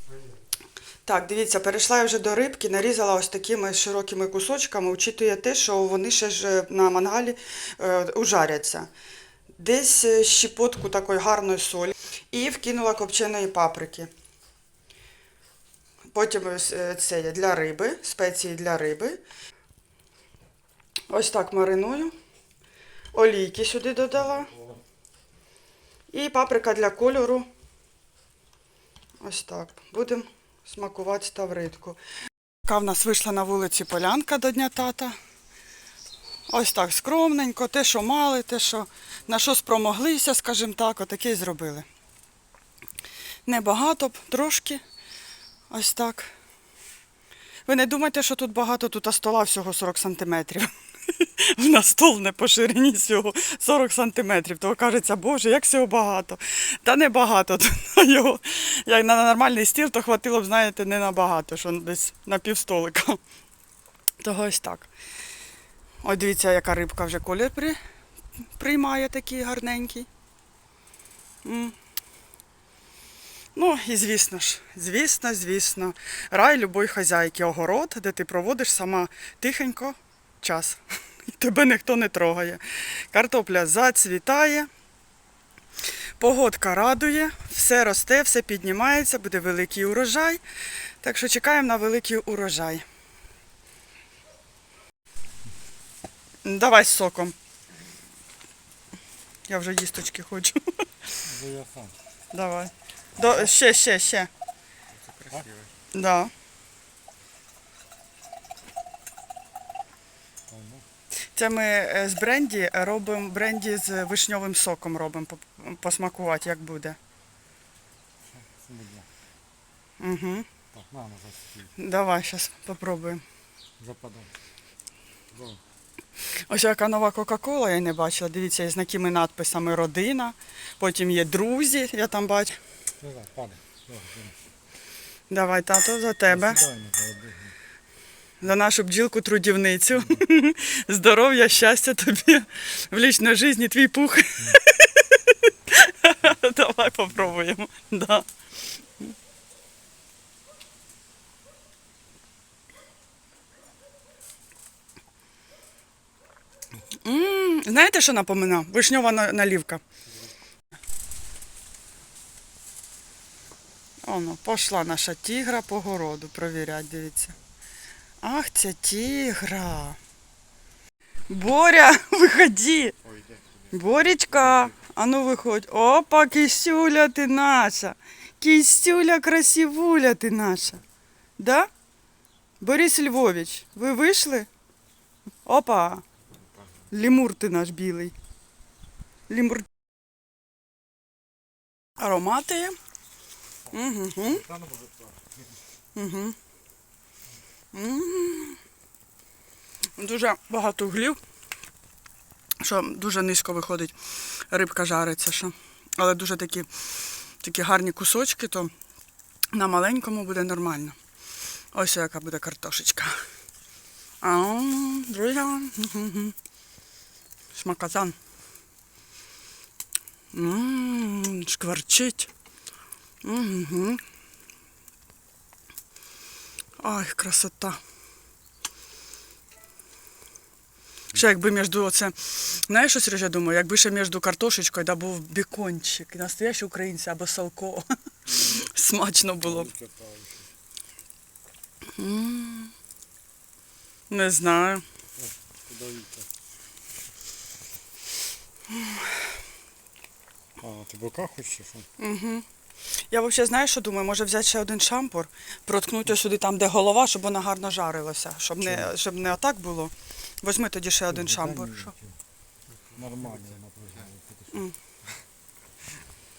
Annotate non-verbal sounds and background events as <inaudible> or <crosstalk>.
Так, дивіться, перейшла я вже до рибки, нарізала ось такими широкими кусочками, учитує те, що вони ще ж на мангалі е, ужаряться. Десь е, щепотку такої гарної солі і вкинула копченої паприки. Потім е, це є для риби, спеції для риби. Ось так мариную. Олійки сюди додала. І паприка для кольору. Ось так. Будемо смакувати ставридку. Така в нас вийшла на вулиці полянка до Дня тата. Ось так скромненько, те, що мали, те, що на що спромоглися, скажімо так, отаке й зробили. Небагато, трошки. Ось так. Ви не думайте, що тут багато, тут стола всього 40 сантиметрів. <laughs> В нас стол не по ширині всього 40 сантиметрів. То кажеться, боже, як всього багато. Та не багато. <laughs> Тут його, як на нормальний стіл, то хватило б, знаєте, не на багато, що десь на півстолика. <laughs> Того ось так. Ось дивіться, яка рибка вже колір при, приймає такий гарненький. Ну і звісно ж, звісно, звісно, рай любої хазяйки, огород, де ти проводиш сама тихенько час. І <laughs> тебе ніхто не трогає. Картопля зацвітає, погодка радує, все росте, все піднімається, буде великий урожай. Так що чекаємо на великий урожай. Давай з соком. Я вже їсточки хочу. Давай. До, ще, ще, ще. Це красиво. Да. Це ми е, з бренді робимо бренді з вишньовим соком робимо посмакувати, як буде. Угу. Так. Давай, зараз попробуємо. Западай. Ось яка нова Кока-Кола, я не бачила. Дивіться, є з такими надписами родина, потім є друзі, я там бачу. Падай. Давай, тато, за тебе. За нашу бджілку трудівницю. <laughs> Здоров'я, щастя тобі в лічній житті твій пух. <laughs> Давай попробуємо. Да. М, Знаєте, що напоминав? Вишньова налівка. Оно, пішла наша тігра по городу провіряти, дивіться. Ах, ця тігра. Боря, <laughs> виходи. Боречка, а ну виходь. Опа, кисюля ти наша. Кисюля красивуля ти наша. Да? Борис Львович, ви вийшли? Опа. Лемур ти наш білий. Лемур. Аромати. Дуже багато углів, що дуже низько виходить, рибка жариться. Що. Але дуже такі, такі гарні кусочки, то на маленькому буде нормально. Ось яка буде картошечка. А, друзі. мгм. Шкварчить. Угу. Ай, красота. Ще якби між оце, знаєш, що Сережа, я думаю, якби ще між картошечкою да, був бікончик, настоящий українці або салко. <laughs> Смачно було б. Не знаю. А, ти бока хочеш? Угу. Я взагалі знаю, що думаю, може взяти ще один шампур, проткнути сюди там, де голова, щоб вона гарно жарилася, щоб не, щоб не отак було. Возьми тоді ще один шампур. Що? Нормально вона проживає.